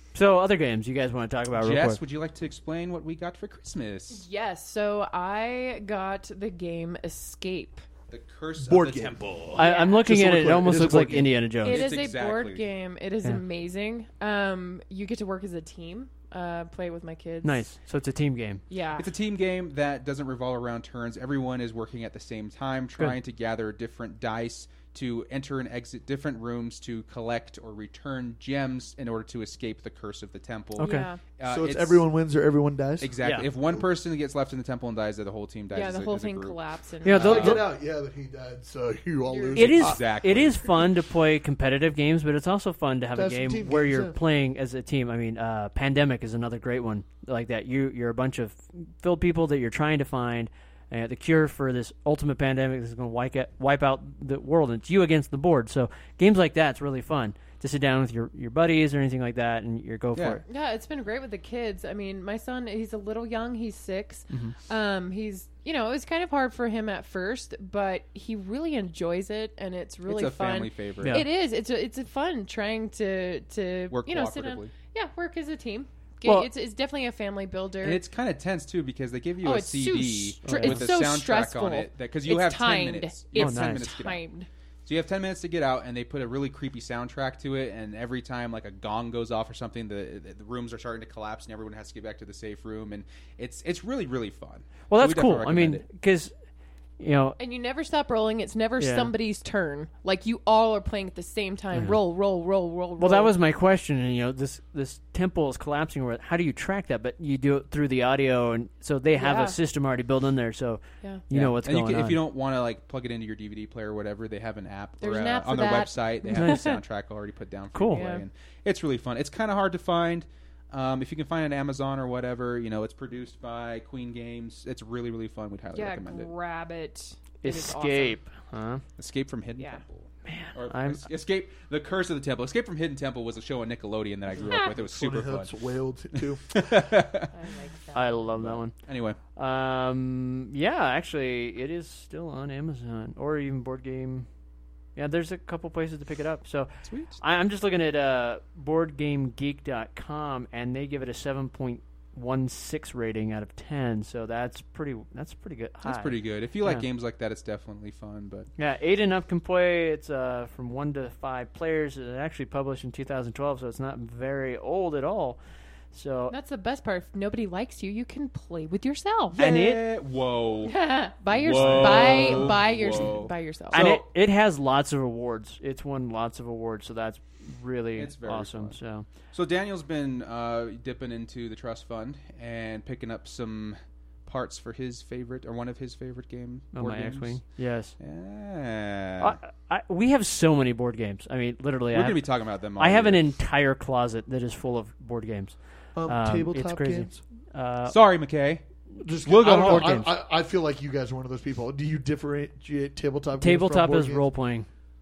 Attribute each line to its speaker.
Speaker 1: So other games you guys want to talk about real
Speaker 2: Jess,
Speaker 1: quick?
Speaker 2: would you like to explain what we got for Christmas?
Speaker 3: Yes, so I got the game Escape.
Speaker 2: The Curse
Speaker 4: Board
Speaker 2: of the
Speaker 4: game.
Speaker 2: Temple.
Speaker 1: I, I'm looking
Speaker 4: Just so
Speaker 1: at it.
Speaker 4: we're
Speaker 1: It
Speaker 4: clear, it
Speaker 1: almost
Speaker 4: is a
Speaker 1: looks
Speaker 4: board
Speaker 1: like
Speaker 4: game.
Speaker 1: Indiana Jones.
Speaker 3: It is
Speaker 2: It's
Speaker 3: a
Speaker 2: exactly-
Speaker 3: board game. It is amazing. Um, you get to work as a team, uh, play with my kids.
Speaker 1: nice. So it's a team game.
Speaker 3: Yeah.
Speaker 2: It's a team game that doesn't revolve around turns. Everyone is working at the same time, trying to gather different dice to enter and exit different rooms to collect or return gems in order to escape the curse of the temple.
Speaker 1: Okay.
Speaker 3: Yeah.
Speaker 2: Uh,
Speaker 4: So it's, everyone wins or everyone dies.
Speaker 2: Exactly.
Speaker 1: Yeah.
Speaker 2: If one person gets left in the temple and dies, then the whole team dies.
Speaker 3: yeah,
Speaker 2: as
Speaker 3: the
Speaker 2: a-
Speaker 3: whole
Speaker 2: as a
Speaker 3: thing
Speaker 2: group.
Speaker 3: collapsed. And
Speaker 1: You know,
Speaker 3: uh,
Speaker 1: tho-
Speaker 4: Get
Speaker 1: tho-
Speaker 4: out, yeah, but he died, so you all lose.
Speaker 1: it is
Speaker 2: Exactly.
Speaker 1: it is fun to play competitive games, but it's also fun to have
Speaker 4: That's
Speaker 1: a
Speaker 4: what
Speaker 1: game
Speaker 4: team
Speaker 1: where
Speaker 4: games
Speaker 1: you're
Speaker 4: are.
Speaker 1: playing as a team. I mean, uh, Pandemic is another great one like that. You you're a bunch of filled people that you're trying to find uh, the cure for this ultimate pandemic that's going to wipe out, wipe out the world. And it's you against the board. So games like that's really fun to sit down with your your buddies or anything like that, and you go
Speaker 2: Yeah.
Speaker 1: for it.
Speaker 3: Yeah, it's been great with the kids. I mean, my son, he's a little young. He's 6
Speaker 2: Mm-hmm.
Speaker 3: Um, he's, you know, it was kind of hard for him at first, but he really enjoys it, and it's really
Speaker 2: it's a
Speaker 3: fun.
Speaker 2: family favorite.
Speaker 1: Yeah.
Speaker 3: It is. It's a, it's a fun trying to to
Speaker 2: Work
Speaker 3: you know sit down.
Speaker 2: cooperatively.
Speaker 3: Yeah, work as a team. Get-
Speaker 1: Well-
Speaker 3: it's, it's definitely a family builder.
Speaker 2: And it's kind of tense too because they give you
Speaker 3: Oh,
Speaker 2: a
Speaker 3: it's so
Speaker 2: CD
Speaker 3: str-
Speaker 2: with
Speaker 3: it's
Speaker 2: a
Speaker 3: so
Speaker 2: soundtrack
Speaker 3: stressful.
Speaker 2: on it because you
Speaker 3: It's
Speaker 2: have ten
Speaker 3: timed.
Speaker 2: minutes.
Speaker 3: It's
Speaker 2: You have ten
Speaker 1: Oh, nice.
Speaker 2: minutes to get out.
Speaker 3: timed.
Speaker 2: So you have ten minutes to get out, and they put a really creepy soundtrack to it. And every time like a gong goes off or something, the the, the rooms are starting to collapse, and everyone has to get back to the safe room. And it's it's really really fun.
Speaker 1: Well,
Speaker 2: So
Speaker 1: that's
Speaker 2: we
Speaker 1: cool.
Speaker 2: definitely
Speaker 1: I mean,
Speaker 2: recommend it.
Speaker 1: because you know
Speaker 3: And you never stop rolling. It's never
Speaker 1: Yeah.
Speaker 3: somebody's turn. Like you all are playing at the same time. Roll, roll, roll, roll, roll.
Speaker 1: Well, that was my question. And you know, this this temple is collapsing. Or how do you track that? But you do it through the audio, and so they have
Speaker 3: Yeah.
Speaker 1: a system already built in there, so
Speaker 3: Yeah.
Speaker 1: you
Speaker 2: Yeah.
Speaker 1: know what's
Speaker 2: and
Speaker 1: going
Speaker 2: you can,
Speaker 1: on.
Speaker 2: If you don't want to like plug it into your DVD player or whatever, they have an app
Speaker 3: There's
Speaker 2: or,
Speaker 3: an
Speaker 2: uh,
Speaker 3: app for
Speaker 2: on their
Speaker 3: that.
Speaker 2: website. They have the soundtrack already put down. For
Speaker 1: Cool.
Speaker 2: You to play,
Speaker 3: Yeah.
Speaker 2: and it's really fun. It's kind of hard to find. Um, if you can find it on Amazon or whatever, you know it's produced by Queen Games. It's really really fun. We'd highly
Speaker 3: yeah.
Speaker 2: recommend it.
Speaker 3: Grab it. It is awesome.
Speaker 1: Escape.
Speaker 2: Escape from Hidden
Speaker 3: Yeah.
Speaker 2: Temple. Or
Speaker 1: I'm-
Speaker 2: Es- Escape the Curse of the Temple. Escape from Hidden Temple was a show on Nickelodeon that I grew up with. It was super fun.
Speaker 4: That's wailed too.
Speaker 1: I love that one.
Speaker 2: Anyway,
Speaker 1: Um, yeah, actually, it is still on Amazon or even board game. Yeah, there's a couple places to pick it up. So
Speaker 2: Sweet.
Speaker 1: I, I'm just looking at uh, boardgamegeek.com, and they give it a 7.16 rating out of 10. So that's pretty. That's pretty good.
Speaker 2: that's
Speaker 1: high.
Speaker 2: pretty good. If you like
Speaker 1: Yeah.
Speaker 2: games like that, it's definitely fun. But
Speaker 1: Yeah, eight and up can play. It's uh, from one to five players. It actually published in 2012, so it's not very old at all. So
Speaker 3: That's the best part. If nobody likes you, you can play with yourself.
Speaker 1: and it
Speaker 2: Eh, whoa,
Speaker 3: by your
Speaker 2: Whoa.
Speaker 3: by by your
Speaker 2: Whoa.
Speaker 3: by yourself.
Speaker 1: and it, it has lots of awards. It's won lots of awards, so that's really
Speaker 2: It's very
Speaker 1: awesome.
Speaker 2: fun.
Speaker 1: So
Speaker 2: so Daniel's been uh, dipping into the trust fund and picking up some parts for his favorite or one of his favorite game.
Speaker 1: on oh,
Speaker 2: board
Speaker 1: my Uh,
Speaker 2: games.
Speaker 1: X-wing, yes.
Speaker 2: Yeah.
Speaker 1: I, I, we have so many board games. I mean, literally,
Speaker 2: We're
Speaker 1: I
Speaker 2: gonna
Speaker 1: have,
Speaker 2: be talking about them. All
Speaker 1: I have an
Speaker 2: year.
Speaker 1: entire closet that is full of board games.
Speaker 4: Um,
Speaker 1: Um,
Speaker 4: tabletop
Speaker 1: it's crazy.
Speaker 4: games.
Speaker 1: Uh,
Speaker 2: Sorry, McKay.
Speaker 4: Just
Speaker 1: We'll go
Speaker 4: I don't know,
Speaker 1: board
Speaker 4: I-
Speaker 1: games.
Speaker 4: I, I feel like you guys are one of those people. Do you differentiate tabletop? games from
Speaker 1: tabletop
Speaker 4: board
Speaker 1: is
Speaker 4: games?
Speaker 1: role playing.